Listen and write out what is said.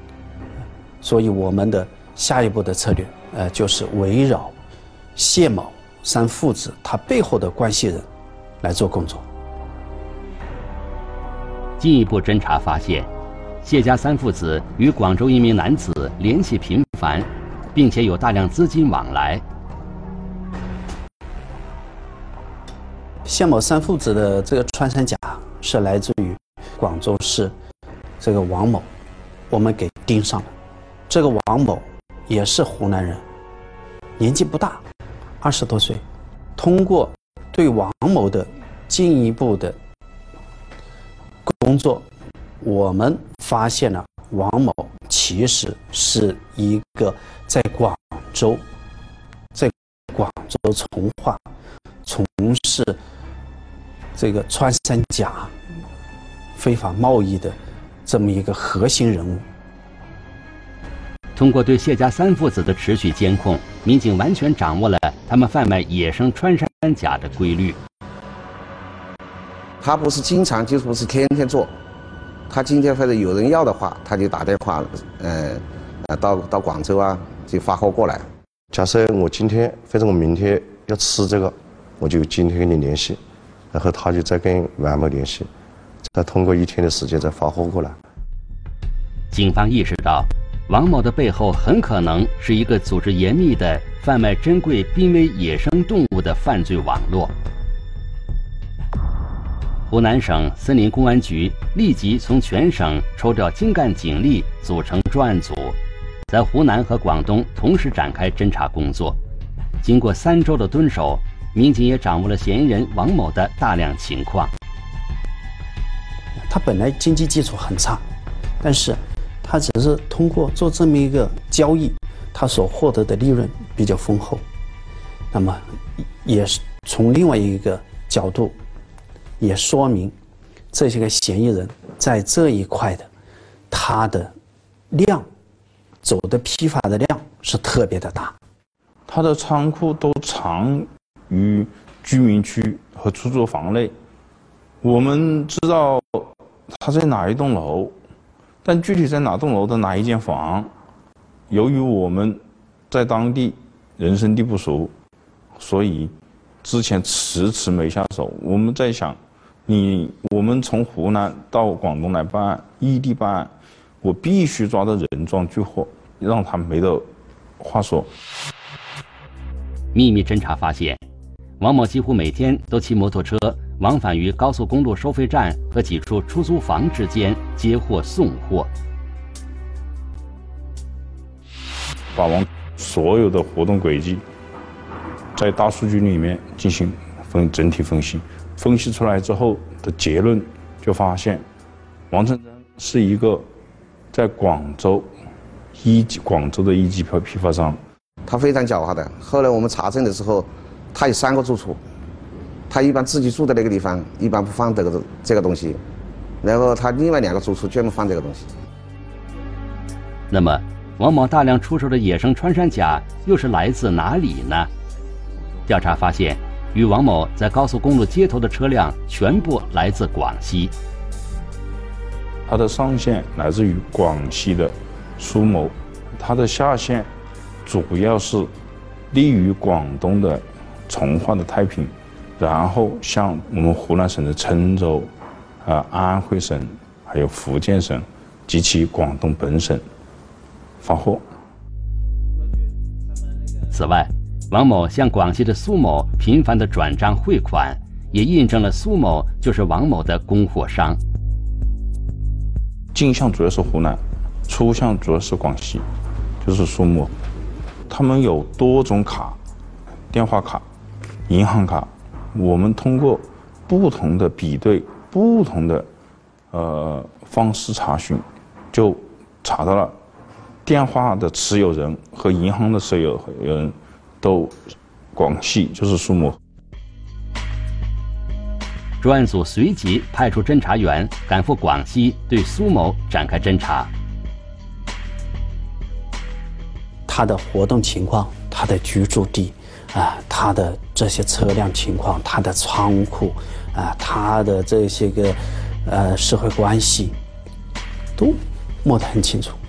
所以我们的下一步的策略，呃，就是围绕谢某三父子他背后的关系人来做工作。进一步侦查发现，谢家三父子与广州一名男子联系频繁，并且有大量资金往来。谢某三父子的这个穿山甲是来自于广州市这个王某，我们给盯上了。这个王某也是湖南人，年纪不大，二十多岁。通过对王某的进一步的工作，我们发现了王某其实是一个在广州，在广州从化从事。这个穿山甲非法贸易的这么一个核心人物。通过对谢家三父子的持续监控，民警完全掌握了他们贩卖野生穿山甲的规律。他不是经常，就不是天天做。他今天或者有人要的话，他就打电话，呃，呃，到到广州啊，就发货过来。假设我今天或者我明天要吃这个，我就今天跟你联系。然后他就再跟王某联系，再通过一天的时间再发货过来。警方意识到，王某的背后很可能是一个组织严密的贩卖珍贵濒危野生动物的犯罪网络。湖南省森林公安局立即从全省抽调精干警力组成专案组，在湖南和广东同时展开侦查工作。经过三周的蹲守。民警也掌握了嫌疑人王某的大量情况。他本来经济基础很差，但是他只是通过做这么一个交易，他所获得的利润比较丰厚。那么，也是从另外一个角度，也说明这些个嫌疑人在这一块的他的量走的批发的量是特别的大。他的仓库都藏于居民区和出租房内，我们知道他在哪一栋楼，但具体在哪栋楼的哪一间房，由于我们在当地人生地不熟。所以，之前迟迟没下手。我们在想，你我们从湖南到广东来办案，异地办案，我必须抓到人赃俱获，让他没得话说。秘密侦查发现，王某几乎每天都骑摩托车往返于高速公路收费站和几处出租房之间接货送货，把王所有的活动轨迹。在大数据里面进行分整体分析，分析出来之后的结论就发现，王成珍是一个在广州一级广州的一级票批发商。他非常狡猾的。后来我们查证的时候，他有三个住处，他一般自己住的那个地方一般不放这个这个东西，然后他另外两个住处专门放这个东西。那么，王某大量出售的野生穿山甲又是来自哪里呢？调查发现，与王某在高速公路接头的车辆全部来自广西。它的上线来自于广西的苏某，它的下线主要是利于广东的从化的太平，然后向我们湖南省的郴州、啊安徽省、还有福建省及其广东本省发货。此外，王某向广西的苏某频繁的转账汇款，也印证了苏某就是王某的供货商。进项主要是湖南，出项主要是广西，就是苏某。他们有多种卡，电话卡、银行卡。我们通过不同的比对、不同的呃方式查询，就查到了电话的持有人和银行的持有人。都，广西就是苏某。专案组随即派出侦查员赶赴广西，对苏某展开侦查。他的活动情况，他的居住地，啊，他的这些车辆情况，他的仓库，啊，他的这些个，呃，社会关系，都摸得很清楚。